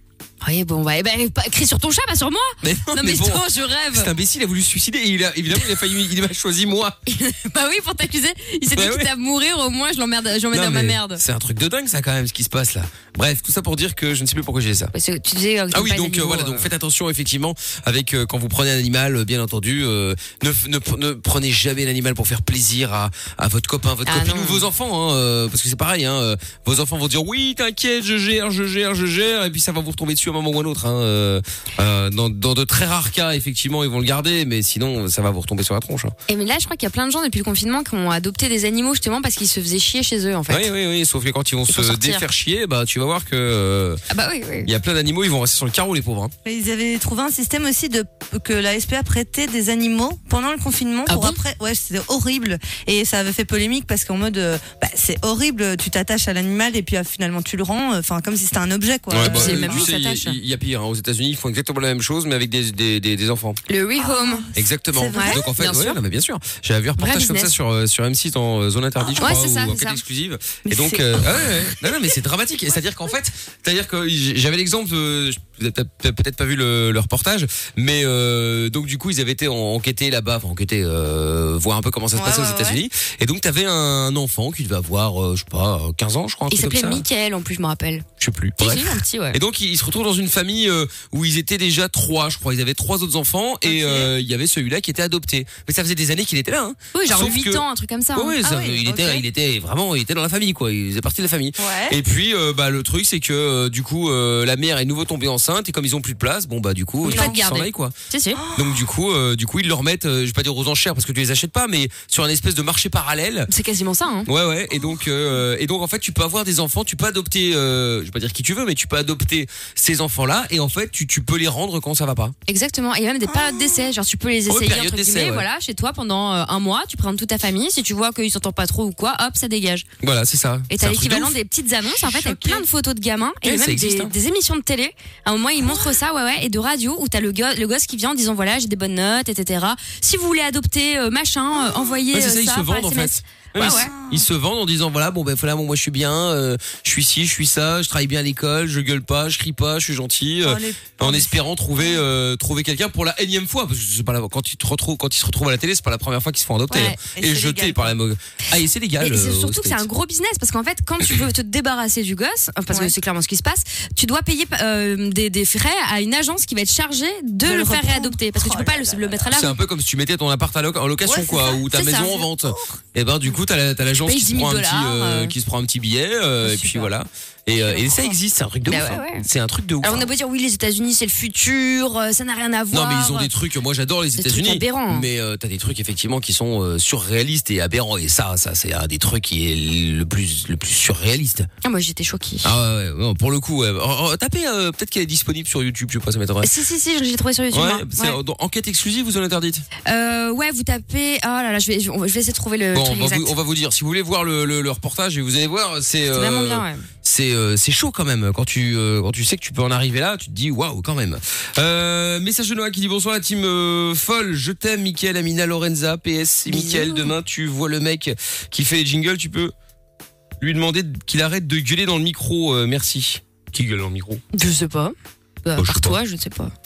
Oui, bon, bah, eh ben, pas- crie sur ton chat, pas sur moi. Mais non, Non, mais, mais bon. attends, je Cet rêve. imbécile a voulu se suicider et il a, évidemment, il a failli, il m'a choisi moi. bah oui, pour t'accuser. Il s'est dit Bah quitte à mourir, au moins, je l'emmerde, j'emmène Non, dans ma mais merde. C'est un truc de dingue, ça, quand même, ce qui se passe là. Bref, tout ça pour dire que je ne sais plus pourquoi j'ai dit ça. Parce que tu disais. euh, que Ah t'aimes oui, pas les donc euh, animaux, voilà, euh. donc faites attention effectivement avec euh, quand vous prenez un animal, euh, bien entendu, euh, ne, f- ne, pr- ne prenez jamais l'animal pour faire plaisir à, à votre copain, votre Ah copine non. ou vos enfants, hein, euh, parce que c'est pareil, hein, euh, vos enfants vont dire oui, t'inquiète, je gère, je gère, je gère, et puis ça va vous retomber dessus à un moment ou à un autre. Hein, euh, euh, dans, dans de très rares cas, effectivement, ils vont le garder, mais sinon ça va vous retomber sur la tronche. hein. Et mais là, je crois qu'il y a plein de gens depuis le confinement qui ont adopté des animaux justement parce qu'ils se faisaient chier chez eux en fait. Oui, oui, oui, sauf que quand ils vont Ils se vont sortir. défaire chier, bah tu vas voir que euh, Ah bah oui, oui. il y a plein d'animaux, ils vont rester sur le carreau les pauvres. hein. Mais ils avaient trouvé un système aussi de que la SPA prêtait des animaux pendant le confinement Ah pour bon après. Ouais, c'était horrible et ça avait fait polémique parce qu'en mode euh, bah, c'est horrible, tu t'attaches à l'animal et puis ah, finalement tu le rends, enfin comme si c'était un objet quoi. Ouais, bah, c'est le même euh, tu jeu, sais, ça il tâche. il y a pire. hein. Aux États-Unis, ils font exactement la même chose, mais avec des, des, des, des enfants. Le rehome. Exactement. C'est vrai Donc en fait, Bien ouais, sûr. non, mais bien sûr. J'avais vu un reportage Vrai comme ça business. sur euh, sur M6 en euh, zone interdite, je Ouais, crois, c'est ça, ou c'est enquête ça. exclusive. Mais et donc, c'est euh, ah ouais, ouais. non, non, mais c'est dramatique. Et c'est-à-dire qu'en fait, c'est-à-dire que j- j'avais l'exemple, de- vous avez peut-être peut-être pas vu le, le reportage, mais euh, donc du coup, ils avaient été en- enquêtés là-bas, enfin enquêtés, euh, voir un peu comment ça se Ouais, passait ouais, aux ouais. États-Unis. Et donc, t'avais un enfant qui devait avoir, euh, je sais pas, euh, 15 ans, je crois. un Il truc comme s'appelait ça. Michael en plus, je me rappelle. Je sais plus. Si, Bref. si, un petit, ouais. Et donc ils se retrouvent dans une famille euh, où ils étaient déjà trois, je crois. Ils avaient trois autres enfants et euh, il y avait celui-là qui était adopté. Mais ça faisait des années qu'il était là. Hein. Oui, genre Sauf 8 que- ans, un truc comme ça. Ouais, hein. ouais, Ah ça- oui, il était, ok. il était vraiment, il était dans la famille quoi. Il faisait partie de la famille. Ouais. Et puis euh, bah le truc c'est que euh, du coup euh, la mère est nouveau tombée enceinte et comme ils ont plus de place, bon bah du coup Ils ils peuvent s'en garder. aillent, quoi. Si, si. Donc du coup euh, du coup ils le remettent, euh, je vais pas dire aux enchères parce que tu les achètes pas, mais sur un espèce de marché parallèle. C'est quasiment ça, hein. Ouais ouais et donc euh, et donc en fait tu peux avoir des enfants tu peux adopter euh, je vais pas dire qui tu veux mais tu peux adopter ces enfants là et en fait tu, tu peux les rendre quand ça va pas Exactement. Et même des périodes d'essai. Genre, tu peux les Oh, essayer, période entre d'essai, guillemets, ouais. voilà, chez toi pendant euh, un mois. Tu prends toute ta famille. Si tu vois qu'ils s'entendent pas trop ou quoi, hop, ça dégage. voilà c'est ça Et C'est t'as un truc de l'équivalent ouf. des petites annonces, en fait, avec Choquée. plein de photos de gamins. Et Ouais, ça même existe, des, hein. des émissions de télé. À un moment, ils montrent ça, ouais, ouais. Et de radio, où t'as le, go- le gosse qui vient en disant, voilà, j'ai des bonnes notes, etc. Si vous voulez adopter, euh, machin, euh, envoyez. Ouais, c'est euh, ça, ils ça se par vendent en SMS. fait Ouais, Ouais, ils, ouais. ils se vendent en disant voilà bon ben voilà bon, moi je suis bien euh, je suis ci je suis ça je travaille bien à l'école je gueule pas je crie pas je suis gentil euh, Oh, les- en espérant trouver euh, trouver quelqu'un pour la énième fois parce que c'est pas la, quand ils te retrouvent quand ils se retrouvent à la télé c'est pas la première fois qu'ils se font adopter Ouais, hein. et et, c'est jetés légal, par la mo- ah et c'est légal Et c'est euh, aux surtout que c'est States. un gros business parce qu'en fait, quand tu veux te débarrasser du gosse, euh, parce Ouais. que c'est clairement ce qui se passe, tu dois payer euh, des, des frais à une agence qui va être chargée de, De le, le faire reprendre. réadopter parce que tu Oh peux pas là le, là le mettre à la C'est rue. un peu comme si tu mettais ton appart à lo- en location Ouais, c'est quoi, ça. ou ta C'est maison ça. en vente. Et ben du coup t'as la- t'as l'agence Tu payes qui, se 10 000 prend un petit, euh, dollars, euh. qui se prend un petit billet euh, et puis super. voilà. Et, euh, et ça existe, c'est un truc de Bah ouf. ouais, hein. ouais. C'est un truc de ouf. Alors on hein. a beau dire oui, les États-Unis c'est le futur, euh, ça n'a rien à Non voir. mais ils ont des trucs. Moi j'adore les Des trucs États-Unis, aberrants, hein. mais euh, t'as des trucs effectivement qui sont euh, surréalistes et aberrants. Et ça, ça c'est un des trucs qui est le plus le plus surréaliste. Ah, moi j'étais choquée. Ah ouais, ouais, non, pour le coup, ouais. Oh, oh, tapez euh, peut-être qu'elle est disponible sur YouTube. Je sais pas, ça m'étonnerait. Si si si, je l'ai trouvé sur YouTube. Ouais, hein. c'est Ouais. euh, dans enquête exclusive ou zone interdite. Euh, ouais, vous tapez. Oh là là, je vais je vais essayer de trouver le Bon, on truc va, exact. vous, on va vous dire. Si vous voulez voir le, le- le reportage, et vous allez voir, c'est C'est vraiment euh, bien. Ouais. c'est euh, c'est chaud quand même quand tu euh, quand tu sais que tu peux en arriver là tu te dis waouh quand même euh, message de Noah qui dit bonsoir la team euh, folle je t'aime Mickaël Amina Lorenza PS si Mickaël demain tu vois le mec qui fait les jingles tu peux lui demander qu'il arrête de gueuler dans le micro euh, merci qui gueule dans le micro Je sais pas. Bah, Bah, je sais par pas. toi, je ne sais pas.